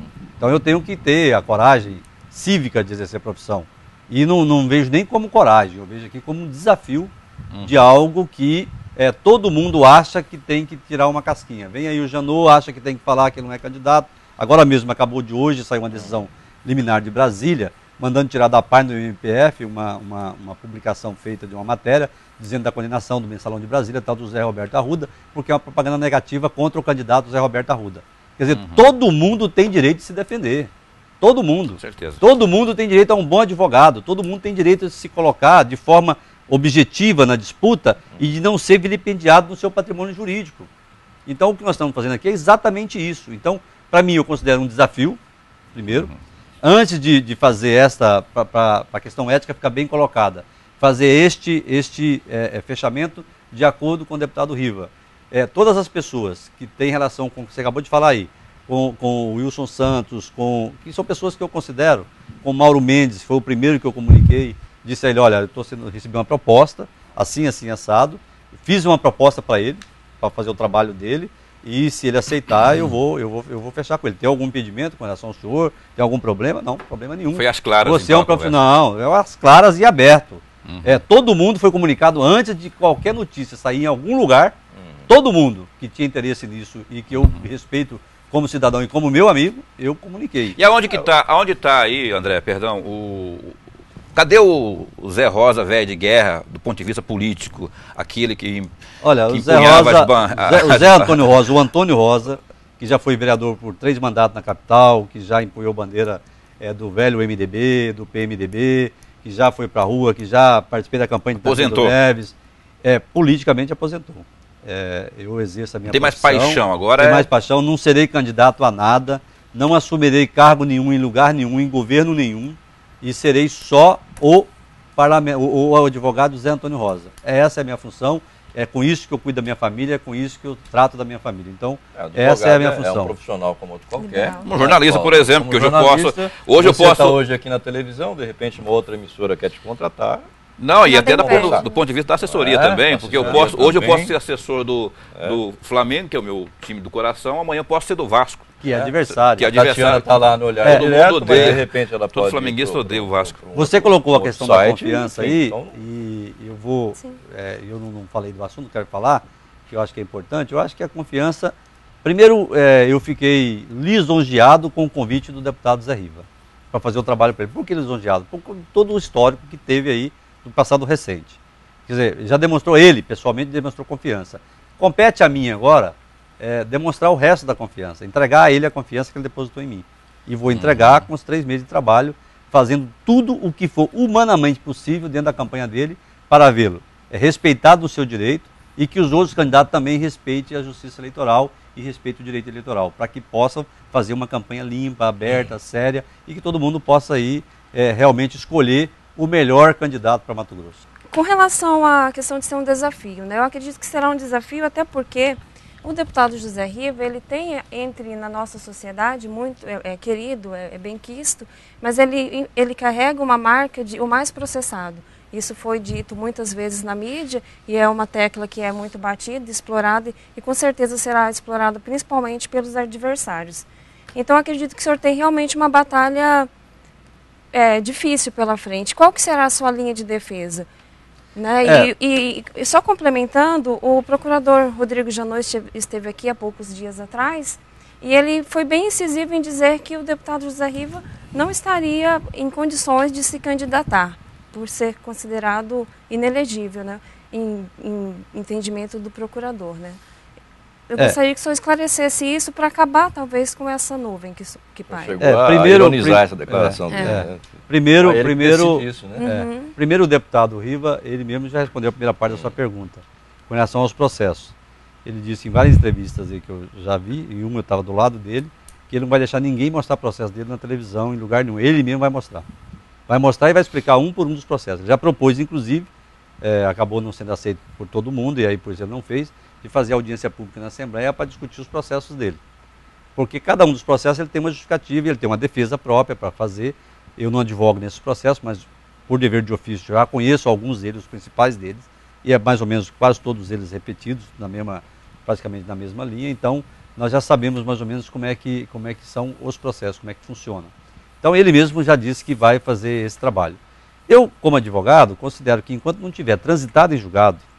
Então eu tenho que ter a coragem cívica de exercer a profissão. E não, não vejo nem como coragem, eu vejo aqui como um desafio uhum. de algo que é, todo mundo acha que tem que tirar uma casquinha. Vem aí o Janot, acha que tem que falar que não é candidato. Agora mesmo, acabou de hoje, saiu uma decisão liminar de Brasília, mandando tirar da página do MPF uma, uma, uma, publicação feita de uma matéria dizendo da condenação do Mensalão de Brasília, tal do Zé Roberto Arruda, porque é uma propaganda negativa contra o candidato Zé Roberto Arruda. Quer dizer, uhum. todo mundo tem direito de se defender. Todo mundo. Com certeza. Todo mundo tem direito a um bom advogado. Todo mundo tem direito de se colocar de forma objetiva na disputa e de não ser vilipendiado no seu patrimônio jurídico. Então, o que nós estamos fazendo aqui é exatamente isso. Então, para mim, eu considero um desafio, primeiro. Uhum antes de, de fazer esta, para a questão ética ficar bem colocada, fazer este, este é, é, fechamento de acordo com o deputado Riva. É, todas as pessoas que têm relação com o que você acabou de falar aí, com, com o Wilson Santos, com, que são pessoas que eu considero, com Mauro Mendes, foi o primeiro que eu comuniquei, disse a ele, olha, eu estou recebi uma proposta, assim, assim, assado, fiz uma proposta para ele, para fazer o trabalho dele, e se ele aceitar, eu vou, eu vou, eu vou fechar com ele. Tem algum impedimento com relação ao senhor? Tem algum problema? Não, problema nenhum. Foi às claras. Você então, é um profissional. Não, é às claras e aberto. Uhum. É, todo mundo foi comunicado antes de qualquer notícia sair em algum lugar. Uhum. Todo mundo que tinha interesse nisso e que eu uhum. respeito como cidadão e como meu amigo, eu comuniquei. E aonde que está? Aonde está aí, André? Perdão, o, Cadê o, Zé Rosa, velho de guerra, do ponto de vista político? Aquele que. Olha, que o, Zé Rosa, ban... Zé, o Zé Antônio Rosa, o Antônio Rosa, que já foi vereador por três mandatos na capital, que já empunhou bandeira é, do velho MDB, do PMDB, que já foi para a rua, que já participei da campanha de Aposentou. Neves, é, politicamente aposentou. É, eu exerço a minha Tem profissão, mais paixão agora? Tem é... mais paixão, não serei candidato a nada, não assumirei cargo nenhum em lugar nenhum, em governo nenhum, e serei só o o, o advogado Zé Antônio Rosa. Essa é a minha função, é com isso que eu cuido da minha família, é com isso que eu trato da minha família. Então, é, essa é a minha função. É um profissional como outro qualquer. Um jornalista, por exemplo, que hoje eu posso. Hoje eu posso. Está hoje aqui na televisão, de repente uma outra emissora quer te contratar. Não, e até do, do, ponto de vista da assessoria é, também, porque eu posso, hoje eu posso ser assessor do, é. do Flamengo, que é o meu time do coração, amanhã eu posso ser do Vasco. Que é, é. adversário. Que é adversário. está lá no olhar é, todo mundo odeia. de repente ela Todo flamenguista odeia o Vasco. Você colocou a questão da confiança aí, então... e eu vou, é, eu não, não, falei do assunto, quero falar, que eu acho que é importante, eu acho que a confiança, primeiro é, eu fiquei lisonjeado com o convite do deputado Zé Riva, para fazer o trabalho para ele. Por que lisonjeado? Por todo o histórico que teve aí do passado recente. Quer dizer, já demonstrou ele, pessoalmente, demonstrou confiança. Compete a mim agora é, demonstrar o resto da confiança, entregar a ele a confiança que ele depositou em mim. E vou entregar uhum. com os três meses de trabalho, fazendo tudo o que for humanamente possível dentro da campanha dele para vê-lo é, respeitado o seu direito e que os outros candidatos também respeitem a justiça eleitoral e respeitem o direito eleitoral, para que possam fazer uma campanha limpa, aberta, uhum. séria e que todo mundo possa aí é, realmente escolher o melhor candidato para Mato Grosso. Com relação à questão de ser um desafio, né? eu acredito que será um desafio até porque o deputado José Riva, ele tem entre na nossa sociedade muito é, é querido, é, é bem quisto, mas ele, ele carrega uma marca de o mais processado. Isso foi dito muitas vezes na mídia e é uma tecla que é muito batida, explorada e com certeza será explorada principalmente pelos adversários. Então acredito que o senhor tem realmente uma batalha é, difícil pela frente. Qual que será a sua linha de defesa? Né? É. E, e, e, só complementando, o procurador Rodrigo Janot esteve aqui há poucos dias atrás e ele foi bem incisivo em dizer que o deputado José Riva não estaria em condições de se candidatar, por ser considerado inelegível, né? em, em entendimento do procurador. Né? Eu é. gostaria que o senhor esclarecesse isso para acabar, talvez, com essa nuvem que, que paira. Chegou é, primeiro, a ironizar essa declaração é. dele. É. Né? Primeiro, primeiro, isso, né? uhum. primeiro o deputado Riva, ele mesmo já respondeu a primeira parte da sua pergunta, com relação aos processos. Ele disse em várias entrevistas aí que eu já vi, e uma eu estava do lado dele, que ele não vai deixar ninguém mostrar o processo dele na televisão, em lugar nenhum. Ele mesmo vai mostrar. Vai mostrar e vai explicar um por um dos processos. Ele já propôs, inclusive, é, acabou não sendo aceito por todo mundo, e aí por isso ele não fez, de fazer audiência pública na Assembleia para discutir os processos dele. Porque cada um dos processos ele tem uma justificativa, ele tem uma defesa própria para fazer. Eu não advogo nesses processos, mas por dever de ofício já conheço alguns deles, os principais deles, e é mais ou menos quase todos eles repetidos na mesma, praticamente na mesma linha. Então nós já sabemos mais ou menos como é que como é que são os processos, como é que funcionam. Então ele mesmo já disse que vai fazer esse trabalho. Eu, como advogado, considero que enquanto não tiver transitado em julgado